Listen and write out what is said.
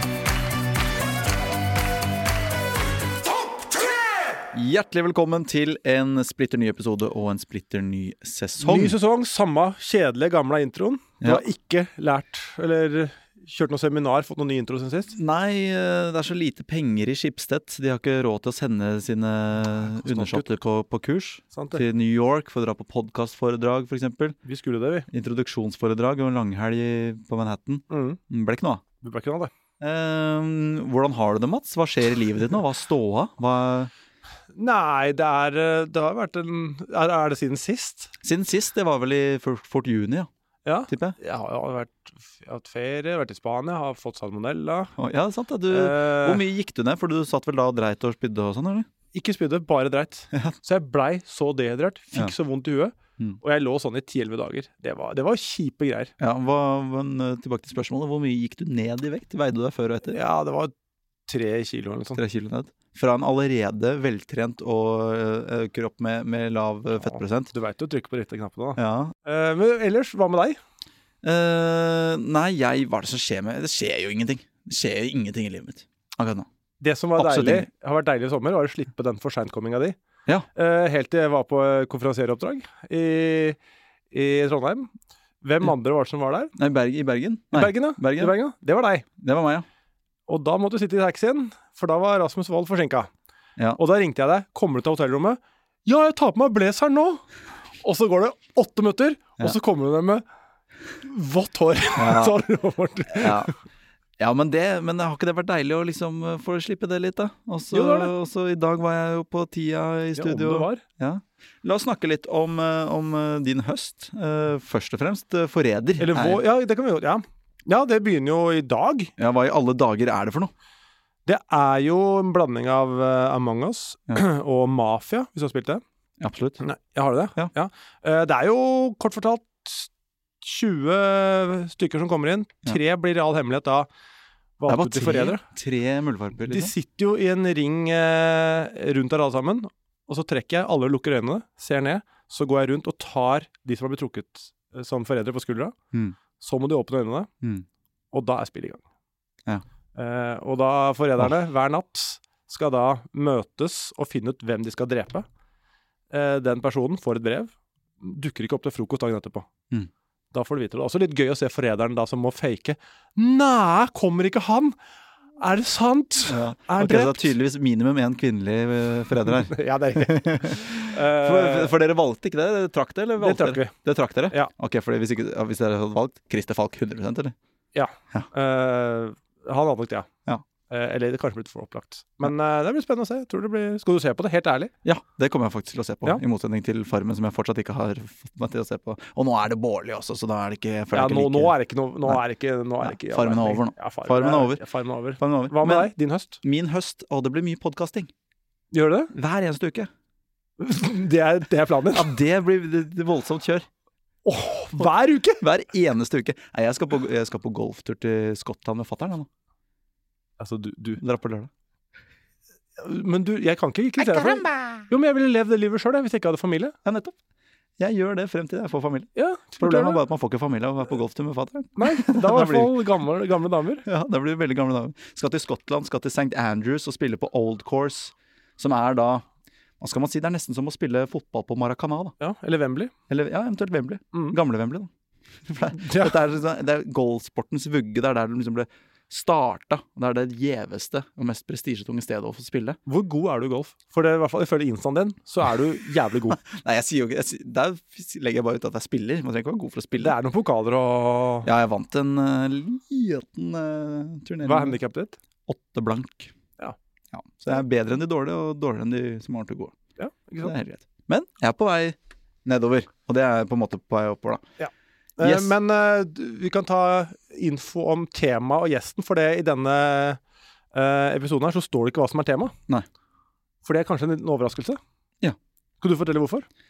Hjertelig velkommen til en splitter ny episode og en splitter ny sesong. Ny sesong, samme kjedelige, gamle introen. Du Ja. har ikke lært eller kjørt noe seminar, fått noen ny intro siden sist. Nei, eh, det er så lite penger i Skipstedt. De har ikke råd til å sende sine koster nok undersåtter på, på kurs. Sant det? Til New York for å dra på podkastforedrag, f.eks. Vi skulle det, vi. Introduksjonsforedrag og en langhelg i- på Manhattan. Mm. Mm, Ble ikke noe av. Det ble ikke noe av det. Eh, hvordan har du det, Mats? Hva skjer i livet ditt nå? Hva er ståa? Hva... Nei, det er eh, Det har vært en Er, er det siden sist? Siden sist, det var vel i fort, fort juni, ja, Ja. tipper jeg. Jeg har, jeg har vært, jeg har hatt ferie, vært i Spania, har fått salmonella. Å, Ja, sant det. Du, Eh, hvor mye gikk du ned? For du satt vel da og dreit og spydde og sånn, eller? ikke spydde, bare dreit. Så jeg blei så dehydrert, Ja. fikk så vondt i huet. Mm. Og jeg lå sånn i 10-11 dager. Det var, det var kjipe greier. Ja, hva, men eh, tilbake til spørsmålet. Hvor mye gikk du ned i vekt? Veide du deg før og etter? Ja, det var tre kilo eller noe sånt. Tre kilo ned? Fra en allerede veltrent og eh, kropp med, med lav eh, fettprosent? Du veit jo å trykke på de rette knappene, da. Ja. Eh, men ellers, hva med deg? Eh, nei, jeg Hva er det som skjer med Det skjer jo ingenting. Det skjer jo ingenting i livet mitt akkurat nå. Det som var Absolutt deilig, har vært deilig i sommer, var å slippe den for seintkomminga di. Ja. Eh, helt til jeg var på eh, konferansieroppdrag i, i Trondheim. Hvem andre var det som var der? Nei, Berg, I Bergen? I Nei, Bergen, ja. Bergen. I Bergen, ja. Det var deg. Det var meg, ja. Og da måtte du sitte i taxien, for da var Rasmus Wold forsinka. Ja. Og da ringte jeg deg. 'Kommer du til hotellrommet?' 'Ja, jeg tar på meg blazeren nå.' Og så går det åtte minutter, Ja. og så kommer du der med vått hår. Ja. Så har du vært- Ja, ja men, det, men har ikke det vært deilig å liksom eh, få slippe det litt, da? Og så- Jo, det har det. og så i dag var jeg jo på tida i Ja, om studio. det var. Ja. La oss snakke litt om, eh, om eh, din høst. Eh, Først og fremst eh, forræder. Eller er- vår, ja, det kan vi jo. Ja. ja, det begynner jo i dag. Ja, hva i alle dager er det for noe? Det er jo en blanding av eh, Among us og Mafia, hvis du har spilt det. Absolutt. Nei, jeg har det. Ja. Eh, det er jo kort fortalt 20 stykker som kommer inn. Ja. Tre blir i all hemmelighet da Det er valgt bare ut til tre, forrædere. tre muldvarper, De liksom. sitter jo i en ring eh, rundt der alle sammen, og så trekker jeg, alle lukker øynene, ser ned, så går jeg rundt og tar de som har blitt trukket eh, som forrædere på skuldra. Mm. Så må de åpne øynene, Mm. og da er spillet i gang. Ja. Eh, og da forræderne hver natt skal da møtes og finne ut hvem de skal drepe. Eh, den personen får et brev, dukker ikke opp til frokost dagen etterpå. Mm. Da får du vite det. Det er også litt gøy å se forræderen da som må fake. Nei, kommer ikke han! Er det sant? Ja. Er Ok, så det er drept. tydeligvis minimum én kvinnelig eh, forræder her. ja, det er riktig. For, for dere valgte ikke det? Dere trakk det, eller Eh, det valgte trakk dere? vi. Det trakk dere? Ja. Ok, for hvis, ikke, ja, hvis dere hadde valgt Christer Falk 100 eller? Eh, han hadde nok det, ja. Ja. Eh, eller det kanskje blitt for opplagt. Men eh, det blir spennende å se. Jeg tror det blir... Skal du se på det, helt ærlig? Ja, det kommer jeg faktisk til å se på. Ja. I motsetning til Farmen, som jeg fortsatt ikke har fått meg til å se på. Og nå er det Bårli også, så da er det ikke, jeg føler Ja, ikke nå, like- nå er det ikke noe nå er det ikke, nå er det ikke, Ja, farmen er ja, over nå. Ja, farmen, Farmen er over. Ja, farmen er over. Farmen er over. Hva med Men deg? Din høst? Min høst, og det blir mye podkasting. Gjør du det? Hver eneste uke. Det er, det er planen Ja, din? det blir det, det voldsomt kjør. Hver uke? Hver eneste uke. Nei, jeg skal på, jeg skal på golftur til Skottland med fatter'n nå. Altså, du, du. Drar på lørdag. Men du, jeg kan ikke kritisere deg for det. Jo, men jeg ville levd det livet sjøl, hvis jeg ikke hadde familie. Ja, nettopp. Jeg gjør det frem til jeg får familie. Ja, Problemet er bare at man får ikke familie av å være på golftur med fatter'n. Nei, da var i Da blir- hvert fall gamle, gamle damer. Ja, det blir veldig gamle damer. Skal til Skottland, skal til St. Andrews og spille på Old Course, som er da Hva skal man si? Det er nesten som å spille fotball på Maracana, da. Ja, Eller Wembley. Eller ja, eventuelt Wembley. Mm. Gamle Wembley, da. For det, Ja. dette er, liksom- det er golfsportens vugge. Det er der den liksom ble starta. Det er det gjeveste og mest prestisjetunge stedet å få spille. Hvor god er du i golf? For det, er i hvert fall ifølge instaen din, så er du jævlig god. Nei, jeg sier jo ikke jeg, sier- Der legger jeg bare ut at jeg spiller. Man trenger ikke være god for å Det spille. er noen pokaler og Ja, jeg vant en eh, liten eh, turnering. Hva er handikappet ditt? Åtte blank. Ja. Ja, Så jeg er bedre enn de dårlige, og dårligere enn de som har til gode. Ja, ikke Det sant? er helt greit. Men jeg er på vei nedover, og det er på en måte på vei oppover, da. Eh, Yes. Men eh, du- vi kan ta info om tema og gjesten, for det i denne eh, episoden her så står det ikke hva som er tema. Nei. For det er kanskje en liten overraskelse. Ja. Kan du fortelle hvorfor?